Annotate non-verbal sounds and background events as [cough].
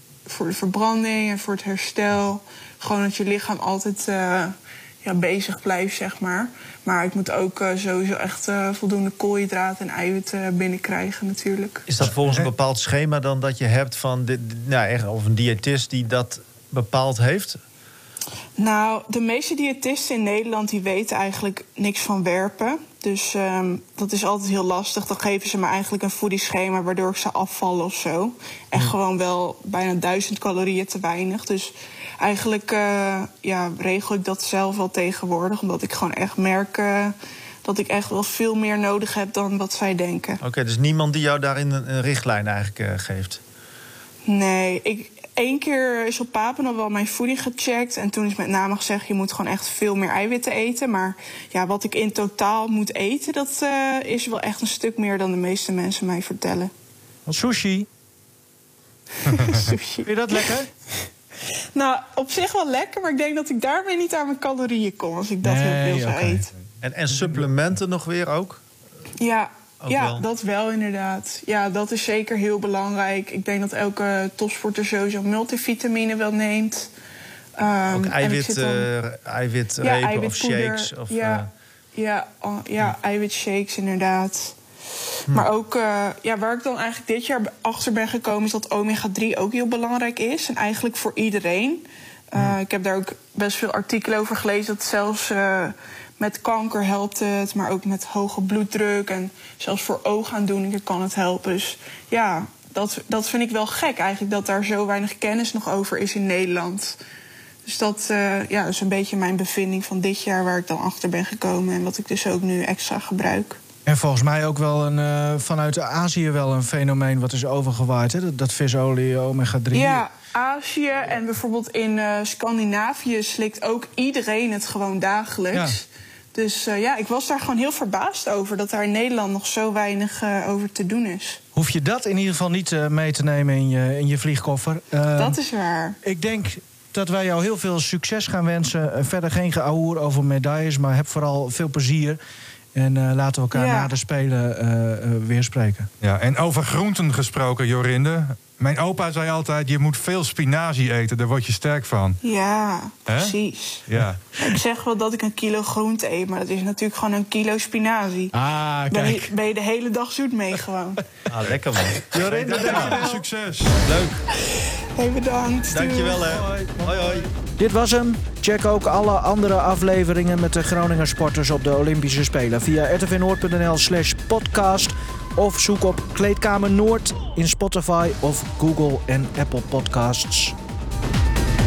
voor de verbranding en voor het herstel. Gewoon dat je lichaam altijd ja, bezig blijft, zeg maar. Maar ik moet ook eh, sowieso echt eh, voldoende koolhydraten en eiwitten binnenkrijgen natuurlijk. is dat volgens een bepaald schema dan dat je hebt van... Dit, dit- nou, echt, of een diëtist die dat bepaald heeft? Nou, de meeste diëtisten in Nederland die weten eigenlijk niks van werpen. Dus ehm, dat is altijd heel lastig. Dan geven ze me eigenlijk een voedingsschema waardoor ik ze afvallen of zo. En gewoon wel bijna duizend calorieën te weinig. Dus eigenlijk eh, ja, regel ik dat zelf wel tegenwoordig. Omdat ik gewoon echt merk eh, dat ik echt wel veel meer nodig heb dan wat zij denken. Oké, dus niemand die jou daarin een, richtlijn eigenlijk eh, geeft? Nee, ik, één keer is op Papendal wel mijn voeding gecheckt. En toen is met name gezegd, je moet gewoon echt veel meer eiwitten eten. Maar ja, wat ik in totaal moet eten, dat is wel echt een stuk meer dan de meeste mensen mij vertellen. Sushi. Sushi. [laughs] Vind je dat lekker? [laughs] Nou, op zich wel lekker, maar ik denk dat ik daarmee niet aan mijn calorieën kom als ik dat Nee, heel veel zou eten. En, en supplementen nog weer ook? Ja, Ook ja wel. dat wel inderdaad. Ja, dat is zeker heel belangrijk. Ik denk dat elke topsporter sowieso multivitamine wel neemt. Ehm, Ook eiwit, dan- eh, eiwitrepen of eiwitpoeder, shakes? Of, ja. eh, Ja, oh, ja eiwitshakes inderdaad. Maar ook eh, ja, waar ik dan eigenlijk dit jaar achter ben gekomen... is dat omega-3 ook heel belangrijk is. En eigenlijk voor iedereen. Uh, Ik heb daar ook best veel artikelen over gelezen... dat zelfs uh, met kanker helpt het, maar ook met hoge bloeddruk... en zelfs voor oogaandoeningen kan het helpen. Dus ja, dat, dat vind ik wel gek eigenlijk... dat daar zo weinig kennis nog over is in Nederland... Dus dat uh, ja, is een beetje mijn bevinding van dit jaar waar ik dan achter ben gekomen en wat ik dus ook nu extra gebruik. En volgens mij ook wel een, uh, vanuit Azië wel een fenomeen wat is overgewaaid, hè? Dat, dat visolie, omega-3. Ja, Azië en bijvoorbeeld in uh, Scandinavië slikt ook iedereen het gewoon dagelijks. Ja. Dus uh, ja, ik was daar gewoon heel verbaasd over dat daar in Nederland nog zo weinig over te doen is. Hoef je dat in ieder geval niet mee te nemen in je, in je vliegkoffer? Ehm, dat is waar. Ik denk dat wij jou heel veel succes gaan wensen. Verder geen geouwer over medailles, maar heb vooral veel plezier. En uh, laten we elkaar ja. na de Spelen uh, uh, weer spreken. Ja, en over groenten gesproken, Jorinde. Mijn opa zei altijd, je moet veel spinazie eten, daar word je sterk van. Ja, precies. Ja. Ik zeg wel dat ik een kilo groente eet, maar dat is natuurlijk gewoon een kilo spinazie. Ah, kijk. Ben je, ben je de hele dag zoet mee gewoon. [laughs] ah, lekker man. Jorinde, dankjewel. Succes. Leuk. Hey, bedankt. Dankjewel hè. Hoi. hoi, hoi. Dit was hem. Check ook alle andere afleveringen met de Groninger sporters op de Olympische Spelen via rtvnoord.nl slash podcast. Of zoek op Kleedkamer Noord in Spotify of Google en Apple Podcasts.